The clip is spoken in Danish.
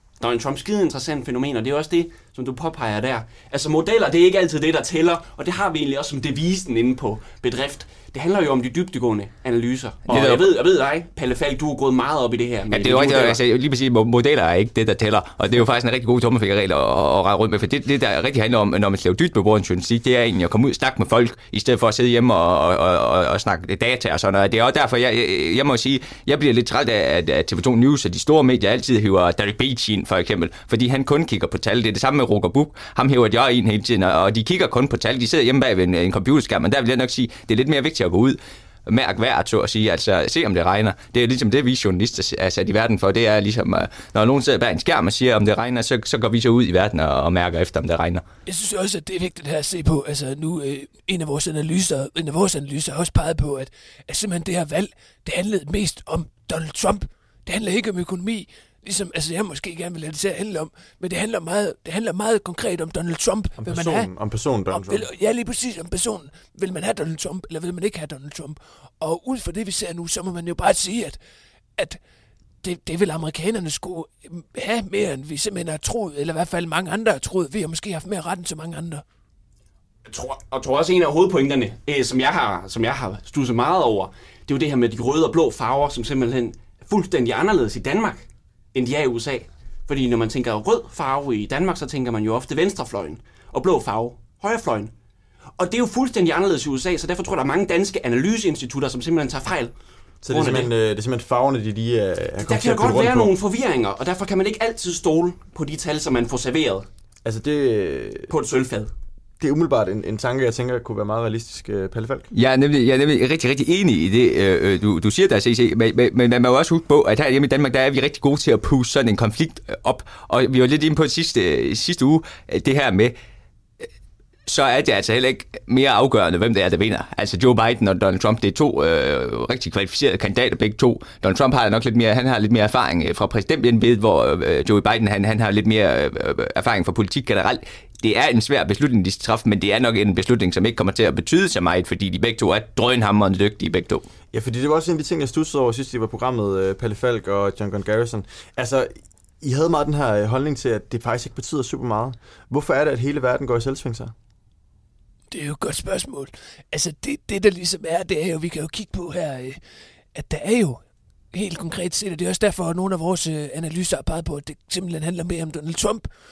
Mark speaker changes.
Speaker 1: Donald Trump skide interessant fænomen, og det er også det, som du påpeger der. Altså modeller, det er ikke altid det, der tæller, og det har vi egentlig også som devisen inde på bedrift. Det handler jo om de dybdegående analyser. Og
Speaker 2: Det
Speaker 1: jeg ved, jeg ved dig, Palle Falk, du er gået meget op i det her.
Speaker 2: Ja, det er jo rigtigt, altså, lige præcis, mo- modeller er ikke det, der tæller, og det er jo faktisk en rigtig god tommelfingerregel at, at, rette rundt med, for det, det, der rigtig handler om, når man laver dybt beboerne journalistik, det er egentlig at komme ud og snakke med folk, i stedet for at sidde hjemme og, og, og, og, og snakke data og sådan noget. Det er også derfor, jeg, jeg, jeg må sige, jeg bliver lidt træt af, at, at TV2 News og de store medier altid hiver Derek Beach ind, for eksempel, fordi han kun kigger på tal. Det er det samme med Roger Buk, ham hæver de også ind hele tiden, og og de kigger kun på tal. De sidder hjemme bag ved en, en computerskærm, men der vil jeg nok sige, det er lidt mere vigtigt at gå ud mærk vejret, så at sige, altså se om det regner. Det er ligesom det, vi journalister er sat i verden for. Det er ligesom, øh, når nogen sidder bag en skærm og siger, om det regner, så, så går vi så ud i verden og, og mærker efter, om det regner.
Speaker 3: Jeg synes også, at det er vigtigt her at se på, altså nu, øh, en af vores analyser, en af vores analyser har også peget på, at, at simpelthen det her valg, det handlede mest om Donald Trump. Det handler ikke om økonomi, ligesom, altså jeg måske gerne vil have det til at handle om, men det handler meget, det handler meget konkret om Donald Trump.
Speaker 4: Om
Speaker 3: Vil man
Speaker 4: personen,
Speaker 3: have,
Speaker 4: om personen Donald
Speaker 3: om,
Speaker 4: Trump.
Speaker 3: vil, ja, lige præcis om personen. Vil man have Donald Trump, eller vil man ikke have Donald Trump? Og ud fra det, vi ser nu, så må man jo bare sige, at, at det, det vil amerikanerne skulle have mere, end vi simpelthen har troet, eller i hvert fald mange andre har troet. Vi har måske haft mere ret end så mange andre.
Speaker 1: Jeg tror, og tror også en af hovedpointerne, øh, som, jeg har, som jeg har studset meget over, det er jo det her med de røde og blå farver, som simpelthen er fuldstændig anderledes i Danmark, end de er i USA. Fordi når man tænker rød farve i Danmark, så tænker man jo ofte venstrefløjen, og blå farve højrefløjen. Og det er jo fuldstændig anderledes i USA, så derfor tror jeg, der er mange danske analyseinstitutter, som simpelthen tager fejl.
Speaker 4: Så det er, simpelthen, øh, det er simpelthen farverne, de lige er, er
Speaker 1: Der
Speaker 4: kommet
Speaker 1: kan
Speaker 4: til
Speaker 1: jo
Speaker 4: at
Speaker 1: godt være
Speaker 4: på.
Speaker 1: nogle forvirringer, og derfor kan man ikke altid stole på de tal, som man får serveret
Speaker 4: Altså det,
Speaker 1: på et sølvfad
Speaker 4: det er umiddelbart en, en tanke, jeg tænker kunne være meget realistisk, øh, Palle Falk.
Speaker 2: Jeg er nemlig, jeg er nemlig rigtig, rigtig enig i det, øh, øh du, du siger der, CC, men, men, men man må jo også huske på, at her hjemme i Danmark, der er vi rigtig gode til at puste sådan en konflikt øh, op. Og vi var lidt inde på sidste, sidste uge, det her med, så er det altså heller ikke mere afgørende, hvem det er, der vinder. Altså Joe Biden og Donald Trump, det er to øh, rigtig kvalificerede kandidater, begge to. Donald Trump har nok lidt mere, han har lidt mere erfaring fra præsidentembedet, hvor øh, Joe Biden han, han har lidt mere øh, erfaring fra politik generelt. Det er en svær beslutning, de skal træffe, men det er nok en beslutning, som ikke kommer til at betyde så meget, fordi de begge to er drønhammerende dygtige, begge to.
Speaker 4: Ja, fordi det var også en af de ting, jeg studsede over sidst, det var programmet øh, Palle Falk og John Gunn Garrison. Altså, I havde meget den her øh, holdning til, at det faktisk ikke betyder super meget. Hvorfor er det, at hele verden går i selvsving så?
Speaker 3: Det er jo et godt spørgsmål. Altså, det, det der ligesom er, det er jo, vi kan jo kigge på her, øh, at der er jo helt konkret set, og det er også derfor, at nogle af vores analyser har peget på, at det simpelthen handler mere om Donald Trump.